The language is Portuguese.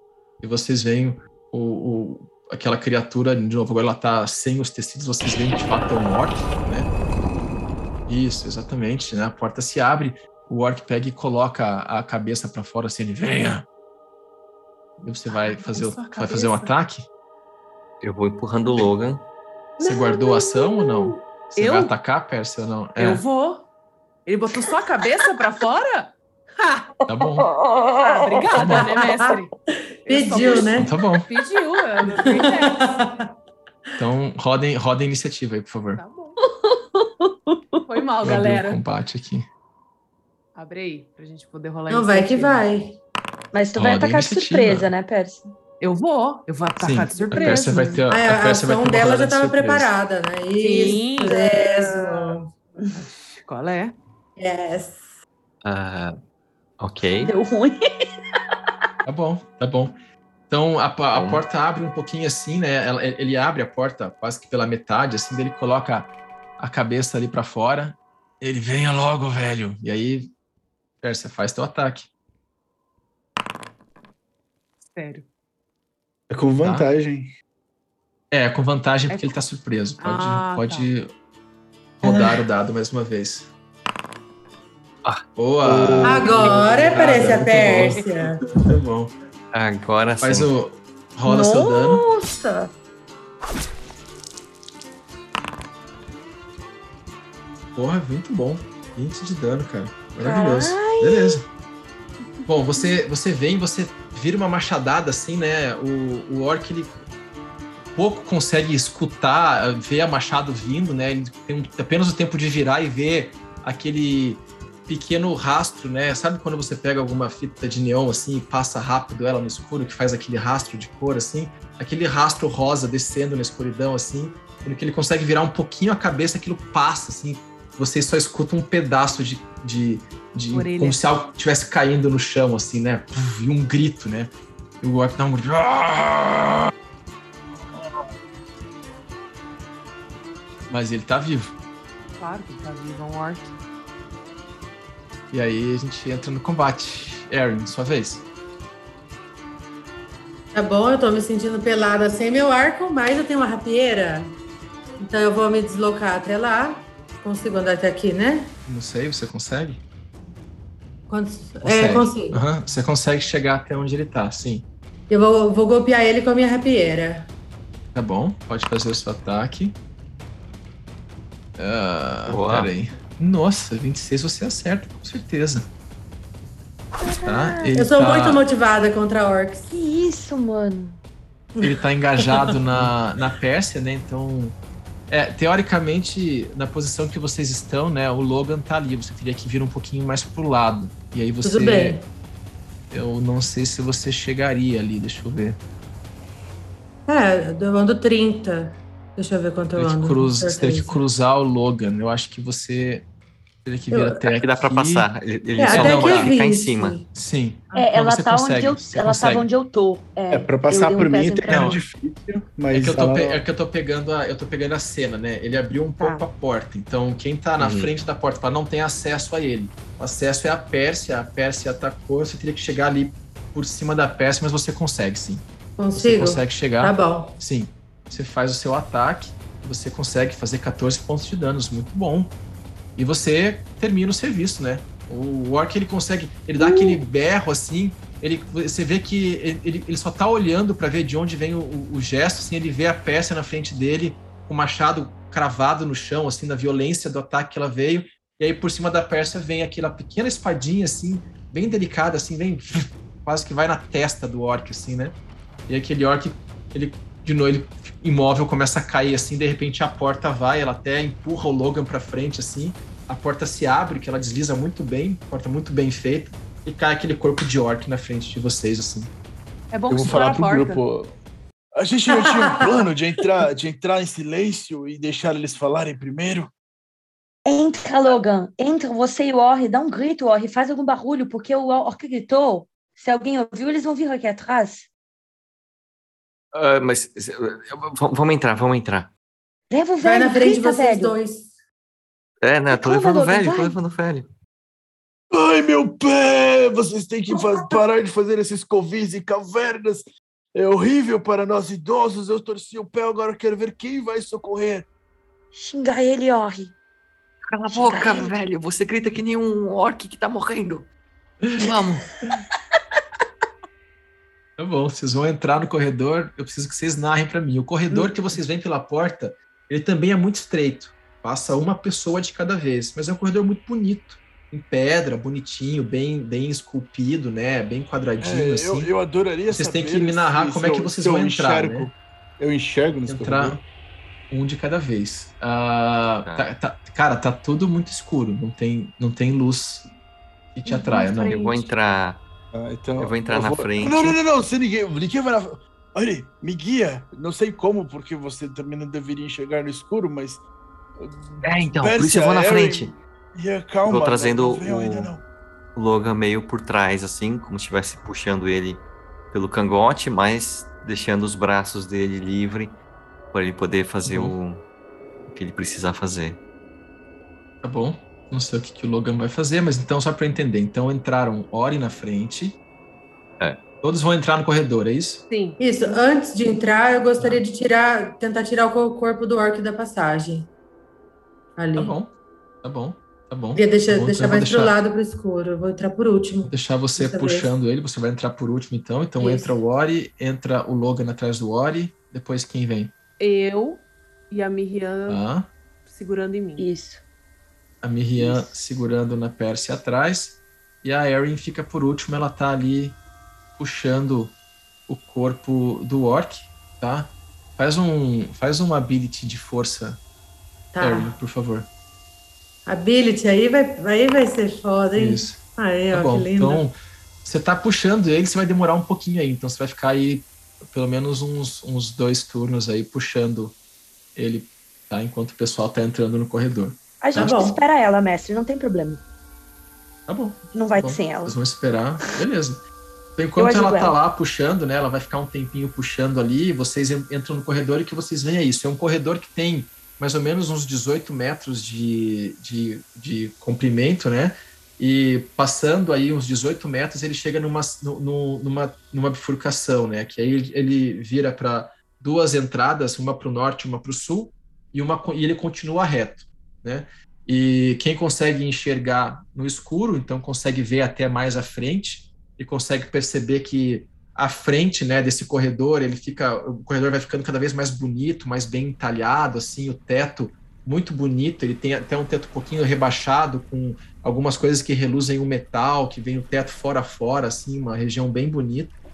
E vocês veem o, o- aquela criatura, de novo, agora ela tá sem os tecidos, vocês veem que de fato é um orc, né? Isso, exatamente, né? A porta se abre, o orc pega e coloca a, a cabeça para fora, assim, ele venha. Você vai fazer, o- vai fazer um ataque? Eu vou empurrando o Logan. Você Não, guardou não, a ação ou não. não? Você Eu? vai atacar, Pérsia, ou não? É, Eu vou. Ele botou só a cabeça para fora? Ha! tá bom. Ah, obrigada, né, mestre? Eu só Pediu, né? Então tá bom. Pediu, eu não. Então rodem, rodem a iniciativa aí, por favor. Tá bom. Foi mal, Vou abrir o galera. combate aqui. Abre aí, pra gente poder rolar Não, vai que vai. Mas tu vai Roda a atacar de surpresa, né, Percy? Eu vou, eu vou atacar Sim, de a surpresa. Pérsia vai ter, a a vai ação ter uma dela já de estava surpresa. preparada, né? Sim. Isso. Qual é? Yes. Ah, ok. Deu ruim. Tá bom, tá bom. Então a, a Bom. porta abre um pouquinho assim, né? Ela- ele abre a porta quase que pela metade, assim, ele coloca a cabeça ali pra fora. Ele venha logo, velho. E aí, Pérsia, faz teu ataque. Sério. É com vantagem. É, com vantagem É porque ele tá surpreso. Pode, Ah, pode rodar o dado mais uma vez. Ah. Boa! Agora parece a. Pérsia. Muito bom. Agora sim. Faz o. Rola seu dano. Nossa! Porra, muito bom. 20 de dano, cara. Maravilhoso. Beleza. Bom, você, você vem, você vira uma machadada assim, né? O, o orc, ele pouco consegue escutar, ver a machado vindo, né? Ele tem apenas o tempo de virar e ver aquele pequeno rastro, né? Sabe quando você pega alguma fita de neon assim e passa rápido ela no escuro, que faz aquele rastro de cor assim? Aquele rastro rosa descendo na escuridão assim, que ele consegue virar um pouquinho a cabeça, aquilo passa assim, você só escuta um pedaço de, de, de Orelha. como se algo estivesse caindo no chão assim, né? Puf, E um grito, né? E o orc dá um grito. Mas ele tá vivo. Claro que tá vivo, é um orc. E aí a gente entra no combate. Aaron, sua vez. Tá bom, eu tô me sentindo pelada sem meu arco, mas eu tenho uma rapieira. Então eu vou me deslocar até lá. Consigo andar até aqui, né? Não sei, você consegue? Quantos... É, Consegue. consigo. Aham, Você consegue chegar até onde ele tá, sim. Eu vou, vou golpear ele com a minha rapieira. Tá bom, pode fazer o seu ataque. Ah, Boa. peraí. Nossa, 26 você acerta, com certeza. Tá? Ele eu sou tá, muito motivada contra orcs. Que isso, mano? Ele tá engajado na, na Pérsia, né? Então. É, teoricamente, na posição que vocês estão, né? O Logan tá ali. Você teria que vir um pouquinho mais pro lado. E aí você. Tudo bem. Eu não sei se você chegaria ali, deixa eu ver. É, eu ando 30. Deixa eu ver quanto eu ando. cruz- você teria que cruzar o Logan. Eu acho que você teria que vir Eu- até Acho que dá pra passar. Ele, ele É, só não pode ficar em 20. cima. Sim. É, ela você tá consegue, onde eu, você ela consegue. tava onde eu tô. É, É, pra passar um por mim é difícil, mas É que, eu tô, é que eu tô pegando a, eu tô pegando a cena, né? Ele abriu um Tá. pouco a porta. Então, quem tá na Uhum. frente da porta para não tem acesso a ele. O acesso é a Pérsia. A Pérsia atacou. Você teria que chegar ali por cima da Pérsia, mas você consegue, sim. Você Consigo? consegue chegar. Tá bom. Sim. Você faz o seu ataque. Você consegue fazer 14 pontos de danos. Muito bom. E você termina o serviço, né? O Orc, ele consegue... Ele dá aquele berro, assim... Ele, você vê que ele- ele, só tá olhando para ver de onde vem o, o- gesto, assim, ele vê a Pérsia na frente dele, o machado cravado no chão, assim, na violência do ataque que ela veio. E aí, por cima da Pérsia, vem aquela pequena espadinha, assim, bem delicada, assim, vem quase que vai na testa do Orc, assim, né? E aquele Orc, ele, de novo, ele imóvel começa a cair, assim, de repente a porta vai, ela até empurra o Logan pra frente, assim, a porta se abre, que ela desliza muito bem, porta muito bem feita, e cai aquele corpo de Orc na frente de vocês, assim. É bom Eu que vou segura falar a pro porta. grupo. A gente não tinha um plano de entrar, de entrar em silêncio e deixar eles falarem primeiro? Entra, Logan. Entra, você e o Orri. Dá um grito, Orri. Faz algum barulho, porque o Orc gritou. Se alguém ouviu, eles vão vir aqui atrás. Ah, mas vamos entrar, vamos entrar. Leva o Vai velho, na frente de grita, vocês velho. dois. É, né? Tô Calma, levando o velho, tô vai. levando o velho. Ai, meu pé! Vocês têm que parar de fazer esses covis e cavernas. É horrível para nós idosos. Eu torci o pé, agora eu quero ver quem vai socorrer. Xinga ele, Orri. Cala a boca, ele. velho. Você grita que nem um orc que tá morrendo. Vamos. Tá bom, vocês vão entrar no corredor, eu preciso que vocês narrem pra mim. O corredor que vocês vêm pela porta, ele também é muito estreito. Passa uma pessoa de cada vez, mas é um corredor muito bonito. Em pedra, bonitinho, bem, bem esculpido, né? Bem quadradinho, É, assim. eu, eu adoraria Vocês têm saber que me narrar se- como se é que vocês vão entrar, enxergo- né? Eu enxergo nesse entrar corredor. um de cada vez. Ah, Tá. tá- tá- cara, tá tudo muito escuro, não tem, não tem luz que te Uhum, atraia, não. Eu vou entrar. Ah, então, Eu vou entrar na frente. Não, não, não, não. Você ninguém, ninguém vai na. Olha, me guia. Não sei como, porque você também não deveria enxergar no escuro, mas. É, então, Pérsia, por isso eu vou na frente. E calma. Vou trazendo não, o- ainda não. O Logan meio por trás, assim, como se estivesse puxando ele pelo cangote, mas deixando os braços dele livre para ele poder fazer Uhum. o, o que ele precisar fazer. Tá bom. Não sei o que, que o Logan vai fazer, mas então, só pra eu entender. Então entraram Ori na frente. É. Todos vão entrar no corredor, é isso? Sim. Isso, antes de entrar, eu gostaria de tirar, tentar tirar o co- corpo do orc da passagem. Ali. Tá bom. Tá bom. Tá bom. Queria deixar, Tá bom, deixar então mais vou pro deixar, lado, pro escuro. Eu vou entrar por último. deixar você dessa puxando ele, você vai entrar por último então. Então Isso. entra o Ori, entra o Logan atrás do Ori, depois quem vem? Eu e a Miriam Ah, segurando em mim. Isso. A Miriam Isso. segurando na Pérsia atrás. E a Erin fica por último, ela tá ali puxando o corpo do Orc, tá? Faz um, faz um ability de força, Tá. Erin, por favor. Ability aí vai, aí vai ser foda, hein? Isso. Aí, Tá ó, bom. que lindo. Então, você tá puxando ele, você vai demorar um pouquinho aí. Então, você vai ficar aí pelo menos uns, uns dois turnos aí puxando ele, tá? Enquanto o pessoal tá entrando no corredor. A gente bom. espera ela, mestre. Não tem problema. Tá bom. Não vai Bom, sem ela. Vocês vão esperar. Beleza. Então, enquanto ela tá ela. lá puxando, né? Ela vai ficar um tempinho puxando ali. Vocês en- entram no corredor e que vocês veem é isso. É um corredor que tem mais ou menos uns 18 metros de, de, de comprimento, né? e passando aí uns 18 metros, ele chega numa, no, numa, numa bifurcação, né? Que aí ele, ele vira para duas entradas, uma para o norte, uma para o sul, e, uma, e ele continua reto, né? E quem consegue enxergar no escuro, então consegue ver até mais à frente e consegue perceber que a frente, né, desse corredor, ele fica, o corredor vai ficando cada vez mais bonito, mais bem entalhado, assim, o teto muito bonito, ele tem até um teto um pouquinho rebaixado, com algumas coisas que reluzem o metal, que vem o teto fora a fora, assim, uma região bem bonita.